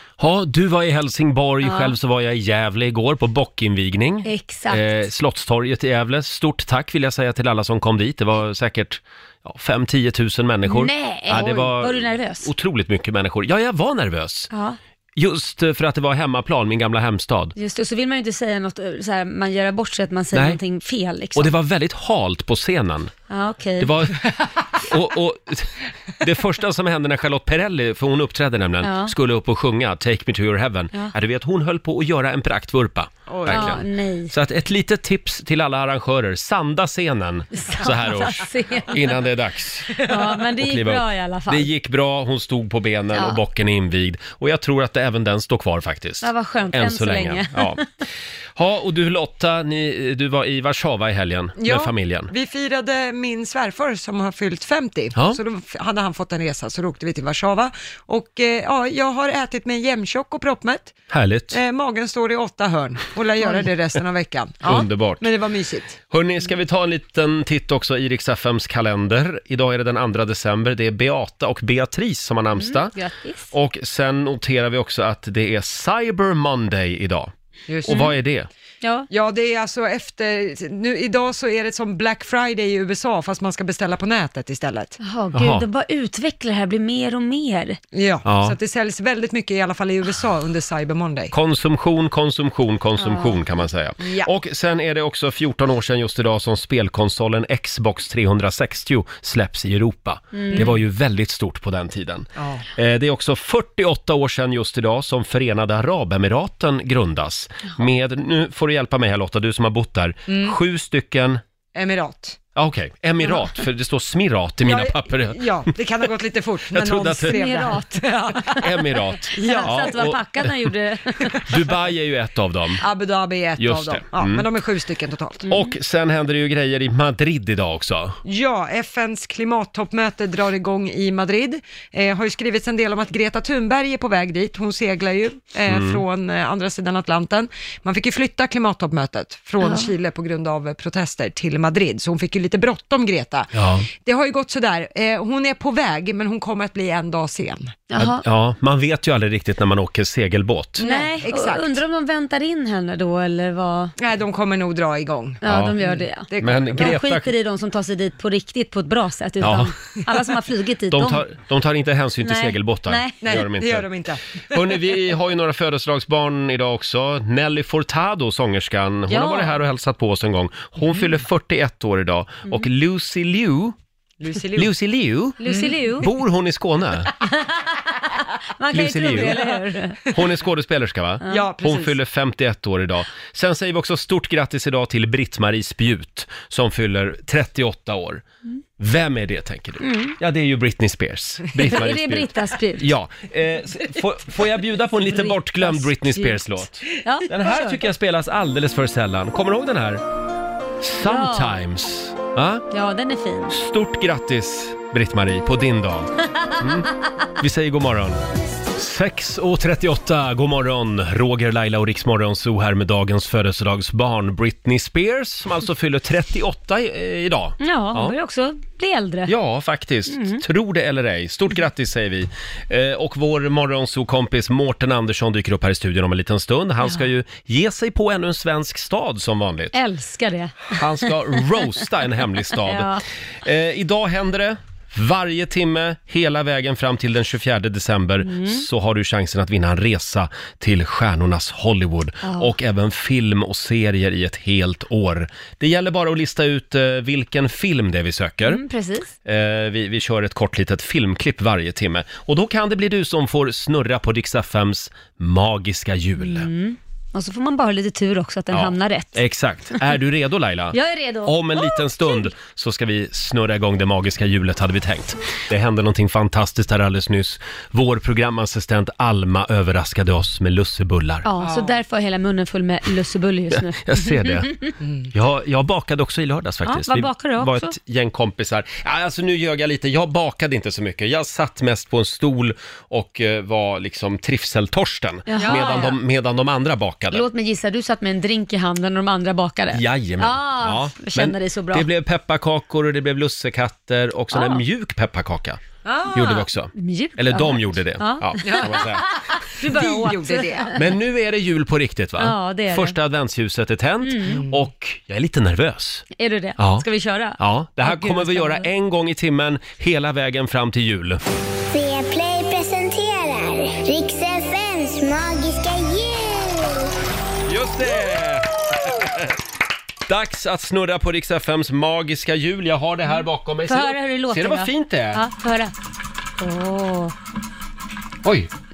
Ja, du var i Helsingborg, Ja. själv så var jag i Gävle igår på bockinvigning. Exakt. Eh, Slottstorget i Gävle. Stort tack vill jag säga till alla som kom dit. Det var säkert ja, 5-10 000 människor. Nej, ja, det oj. var, Var du nervös? Otroligt mycket människor. Ja, jag var nervös. Ja. Just eh, för att det var hemmaplan, min gamla hemstad. Just det, och så vill man ju inte säga något, eh, så här, man gör bort sig, att man säger Nej. någonting fel liksom. Och det var väldigt halt på scenen. Ja, okej. Det var... Och, och, det första som hände när Charlotte Perrelli, för hon uppträdde nämligen, Ja. skulle upp och sjunga Take Me To Your Heaven. Ja. Ja. du vet, hon höll på att göra en praktvurpa. Ja, Verkligen. nej. Så att ett litet tips till alla arrangörer, sanda scenen så här års. Innan det är dags. Ja, men det att gick kliva bra upp. i alla fall. Det gick bra, hon stod på benen Ja. och bocken är invigd. Och jag tror att det, även den står kvar faktiskt. Ja, vad skönt, än så länge. Ja. Ha, och du Lotta, ni, du var i Warszawa i helgen med familjen. Vi firade min svärfar som har fyllt 50, Ja. så då f- hade han fått en resa, så då åkte vi till Warszawa. Och eh, ja, jag har ätit mig jämntjock och proppmätt. Härligt. Eh, magen står i åtta hörn och lär göra Oj. det resten av veckan. Underbart. Men det var mysigt. Hörni, ska vi ta en liten titt också i Rix FMs kalender? Idag är det den 2 december. Det är Beata och Beatrice som har namnsdag. Grattis. Och sen noterar vi också att det är Cyber Monday idag. Just Och det. vad är det? Ja. ja, det är alltså efter, nu, idag så är det som Black Friday i USA fast man ska beställa på nätet istället. Jaha, Jaha. gud, de bara utvecklar det här, blir mer och mer. Ja, Ja. så att det säljs väldigt mycket i alla fall i USA under Cyber Monday. Konsumtion, konsumtion, konsumtion Ja. kan man säga. Ja. Och sen är det också 14 år sedan just idag som spelkonsolen Xbox 360 släpps i Europa. Mm. Det var ju väldigt stort på den tiden. Ja. Eh, Det är också 48 år sedan just idag som Förenade Arabemiraten grundas. Med, nu får du hjälpa mig här Lotta, du som har bott där. Mm. Sju stycken, Emirat. ah, okej, emirat, för det står smirat i mina Ja, papper. Ja, det kan ha gått lite fort Jag när trodde någon att det- skrev det här. Ja. Emirat. Ja. Så att det var och packat när jag gjorde... Dubai är ju ett av dem. Abu Dhabi är ett Just av dem. det. Ja, Mm. Men de är sju stycken totalt. Och sen händer det ju grejer i Madrid idag också. Ja, FNs klimattoppmöte drar igång i Madrid. Eh, har ju skrivits en del om att Greta Thunberg är på väg dit. Hon seglar ju eh, Mm. från eh, andra sidan Atlanten. Man fick ju flytta klimattoppmötet från Ja. Chile på grund av eh, protester till Madrid, så hon fick ju lite bråttom Greta. Ja. Det har ju gått sådär. Eh, hon är på väg, men hon kommer att bli en dag sen. Ja, man vet ju aldrig riktigt när man åker segelbåt. Nej, exakt. exakt. undrar om de väntar in henne då eller vad? Nej, de kommer nog dra igång. Ja, Ja. de gör Mm. det. Mm. Det Men kommer de. De Greta- skiter i de som tar sig dit på riktigt på ett bra sätt, utan alla som har flugit dit, De tar, de tar inte hänsyn till Nej. segelbåtar. Nej. Det gör de inte. inte. Hörrni, vi har ju några födelsedagsbarn idag också. Nelly Furtado, sångerskan, hon Ja. har varit här och hälsat på oss en gång. Hon fyller 41 år idag och Lucy Liu, Lucy Lucy Liu, Mm. Lucy Liu. bor hon i Skåne? Man kan ju tro Lyser det, liv. eller hur? Hon är skådespelerska va? Ja, Hon precis. fyller 51 år idag. Sen säger vi också stort grattis idag till Britt-Marie Spjut som fyller 38 år. Vem är det tänker du? Ja, det är ju Britney Spears. Britt-Marie Är det Spjut. Brittas spjut? Ja, eh, s- får, får jag bjuda på en lite Britta bortglömd Britney Spjut. Spears-låt? Ja, Den här tycker jag spelas alldeles för sällan. Kommer du ihåg den här? Sometimes. Ja. Ja, den är fin. Stort grattis Britt-Marie på din dag. Mm. Vi säger god morgon. 6.38, god morgon. Roger, Laila och Riksmorgon Zoo här med dagens födelsedagsbarn Britney Spears som alltså fyller 38 i, eh, idag. Ja, hon börjar också bli äldre. Ja, faktiskt. Mm. Tro det eller ej. Stort grattis säger vi. Eh, och vår morgonsokompis Mårten Andersson dyker upp här i studion om en liten stund. Han ska ju ge sig på ännu en svensk stad som vanligt. Eh. Älskar det. Han ska roasta en hemlig stad. Ja. Eh, idag händer det. Varje timme, hela vägen fram till den 24 december, Mm. så har du chansen att vinna en resa till stjärnornas Hollywood och även film och serier i ett helt år. Det gäller bara att lista ut eh, vilken film det är vi söker. Mm, precis. Eh, vi, vi kör ett kort litet filmklipp varje timme. Och då kan det bli du som får snurra på Dix FMs magiska hjul. Och så får man bara ha lite tur också att den Ja, Mm, hamnar rätt. Exakt. Är du redo Laila? Jag är redo. Om en liten stund så ska vi snurra igång det magiska hjulet hade vi tänkt. Det hände någonting fantastiskt här alldeles nyss. Vår programassistent Alma överraskade oss med lussebullar. Ja, så därför har hela munnen full med lussebulle just nu. Jag ser det. Jag, jag bakade också i lördags faktiskt. Mm. Ja, vad Vi bakade du var också? ett gäng kompisar. Ja, Alltså nu ljög jag lite. Jag bakade inte så mycket. Jag satt mest på en stol och eh, var liksom trivseltorsten Jaha. medan de, medan de andra bakade. Låt mig gissa, du satt med en drink i handen och de andra bakade? Jajamän. Ah, jag känner men dig så bra. Det blev pepparkakor och det blev lussekatter och sån där Ah. mjuk pepparkaka. Gjorde vi också. Mjuk, Eller ja. de gjorde det. Ja. Ja, kan man säga. Du bara åt. Vi gjorde det. Men nu är det jul på riktigt va? Ja, det Mm. är det. Första adventsljuset är tänt och jag är lite nervös. Är du det? Ja. Ska vi köra? Ja, det här Åh, gud, kommer vad vi göra spännande. en gång i timmen hela vägen fram till jul. Viaplay presenterar Rix FMs magiska jul. Just det! Dags att snurra på Rix FMs magiska jul. Jag har det här bakom mig. Mm. Få Ser du- höra hur det låter Ser du då? vad fint det är? Ja, få höra. Åh, Oj,